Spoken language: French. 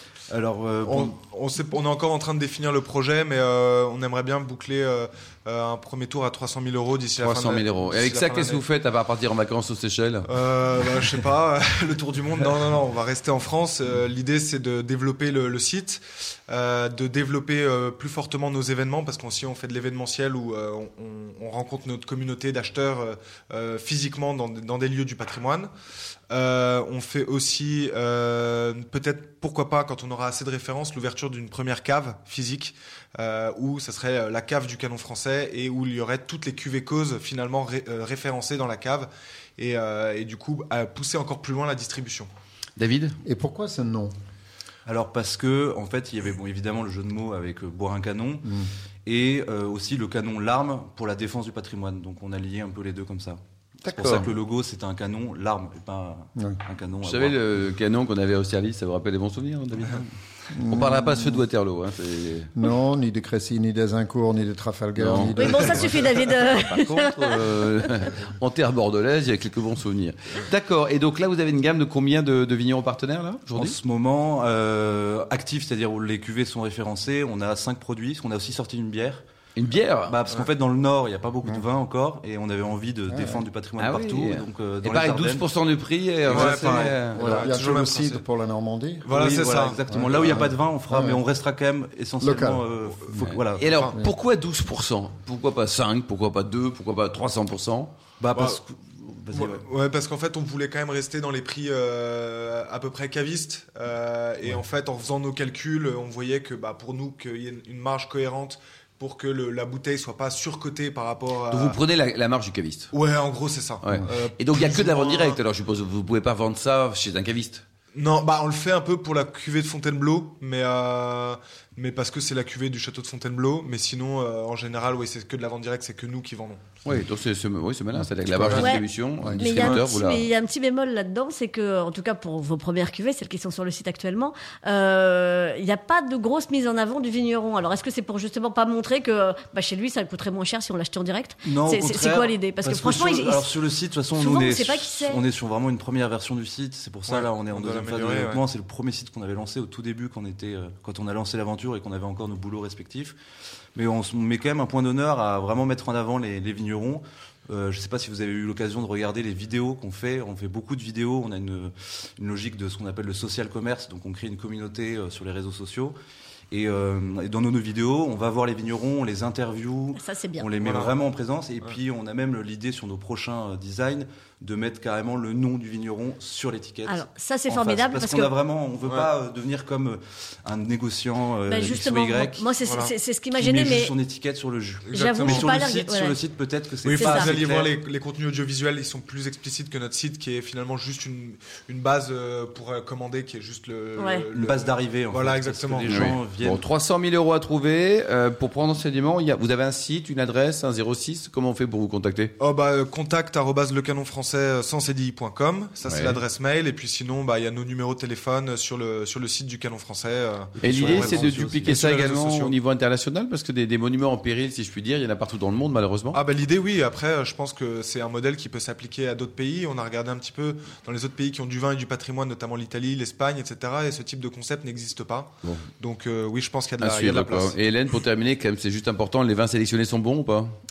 Alors, euh, On, pour- on, sait- on est encore en train de définir le projet, mais euh, on aimerait bien boucler euh, euh, un premier tour à 300 000 euros d'ici la fin 300 de 000 euros. Et avec ça, qu'est-ce que vous faites à part partir en vacances aux Seychelles? Euh, bah, je sais pas, le tour du monde. Non, non, non, on va rester en France. L'idée, c'est de développer le, le site, de développer plus fortement nos événements, parce qu'on on fait de l'événementiel où on, on- on rencontre notre communauté d'acheteurs physiquement dans, des- dans des lieux du patrimoine. On fait aussi, peut-être, pourquoi pas, quand on aura assez de références, l'ouverture d'une première cave physique, euh, où ça serait euh, la cave du canon français et où il y aurait toutes les cuvées causes finalement ré- euh, référencées dans la cave et, euh, et du coup à pousser encore plus loin la distribution. David? Et pourquoi ce nom? Alors parce que en fait, il y avait bon, évidemment le jeu de mots avec euh, boire un canon Mm. et euh, aussi le canon l'arme pour la défense du patrimoine. Donc on a lié un peu les deux comme ça. C'est pour ça que le logo c'est un canon l'arme et pas Ouais. un canon. Vous savez, le canon qu'on avait au service, ça vous rappelle des bons souvenirs, David On parlera pas de ceux de Waterloo. Hein, Non, ni de Crécy, ni des Incours, ni de Trafalgar, ni de... Oui, bon, ça suffit, David. Par contre, euh, en terre bordelaise, il y a quelques bons souvenirs. D'accord. Et donc là, vous avez une gamme de combien de, de vignerons partenaires là En ce moment, euh, actif, c'est-à-dire où les cuvées sont référencées, on a cinq produits, qu'on a aussi sorti une bière. Une bière. Bah, parce qu'en fait, dans le Nord, il n'y a pas beaucoup de vin encore, et on avait envie de défendre du patrimoine Ah oui. partout. et donc, euh, et dans les pareil, Ardennes- 12% du prix. Et, Ouais, ça, c'est- pareil. euh, Voilà, Il y a toujours le même pour la Normandie. Voilà, Oui, c'est voilà, ça. Exactement. Là où il n'y a pas de vin, on fera, Ouais. mais on restera quand même essentiellement. Local. euh, faut- voilà. Et alors, pourquoi 12% Pourquoi pas 5 Pourquoi pas 2 Pourquoi pas 300% Bah, parce que. vas-y, Ouais, ouais. ouais, parce qu'en fait, on voulait quand même rester dans les prix euh, à peu près cavistes. euh, et en fait, en faisant nos calculs, on voyait que bah, pour nous, qu'il y ait une marge cohérente pour que le- la bouteille soit pas surcotée par rapport à. Donc vous prenez la, la marge du caviste. Ouais, en gros, c'est ça. Ouais. Euh, Et donc il y a que de la vente directe. Alors je suppose que vous pouvez pas vendre ça chez un caviste. Non, bah on le fait un peu pour la cuvée de Fontainebleau, mais euh, mais parce que c'est la cuvée du château de Fontainebleau. Mais sinon, euh, en général, oui, c'est que de la vente directe, c'est que nous qui vendons. Oui, donc c'est oui, c'est malin. C'est avec la marge de distribution, Ouais. un Mais il y, a un distributeur, petit, vous la- mais il y a un petit bémol là-dedans, c'est que, en tout cas pour vos premières cuvées, celles qui sont sur le site actuellement, euh, il n'y a pas de grosse mise en avant du vigneron. Alors est-ce que c'est pour justement pas montrer que bah, chez lui ça coûterait moins cher si on l'achetait en direct? Non, C'est- quoi l'idée? Parce que franchement, sur, il- alors sur le site, de toute façon, souvent, nous, on est, sait pas qui c'est. on est sur vraiment une première version du site. C'est pour ça Ouais, là, on est en on deuxième phase de développement. C'est le premier site qu'on avait lancé au tout début, quand on était, euh, quand on a lancé l'aventure et qu'on avait encore nos boulots respectifs. Mais on, met quand même un point d'honneur à vraiment mettre en avant les, les vignerons. Euh, je ne sais pas si vous avez eu l'occasion de regarder les vidéos qu'on fait. On fait beaucoup de vidéos. On a une, une logique de ce qu'on appelle le social commerce. Donc on crée une communauté euh, sur les réseaux sociaux. Et, euh, et dans nos, nos vidéos, on va voir les vignerons, on les interview, ça c'est bien. on les met Voilà. vraiment en présence. Et puis on a même l'idée sur nos prochains designs de mettre carrément le nom du vigneron sur l'étiquette. Alors ça c'est formidable face. parce, parce, qu'on que a vraiment, on veut Ouais. pas euh, devenir comme euh, un négociant euh, bah, X ou justement, Y. moi, moi, c'est Voilà. ce qui m'a gêné, mais son étiquette sur le jus. j'avoue, Mais sur pas le, site, ouais. sur le site, peut-être que c'est Oui, pas vous clair. voir les, les contenus audiovisuels, ils sont plus explicites que notre site qui est finalement juste une, une base euh, pour commander, qui est juste le. Ouais. le- Une base d'arrivée. Voilà, fait, exactement. Les Oui. gens viennent. Bon, 300 000 euros à trouver. Euh, pour prendre enseignement, il y a, vous avez un site, une adresse, un 06. Comment on fait pour vous contacter? Oh bah contact arobase le canon français sans cdi.com, ça c'est Ouais. l'adresse mail et puis sinon bah il y a nos numéros de téléphone sur le sur le site du canon français. euh, Et l'idée, c'est de dupliquer ça également au niveau international, parce que des, des monuments en péril, si je puis dire, il y en a partout dans le monde, malheureusement. Ah bah l'idée oui, après euh, je pense que c'est un modèle qui peut s'appliquer à d'autres pays. On a regardé un petit peu dans les autres pays qui ont du vin et du patrimoine, notamment l'Italie, l'Espagne, etc. Et ce type de concept n'existe pas. Bon. Donc euh, oui, je pense qu'il y a de la, il y a de suivre, la place. Et Hélène, pour terminer, quand même, c'est juste important, les vins sélectionnés sont bons ou pas?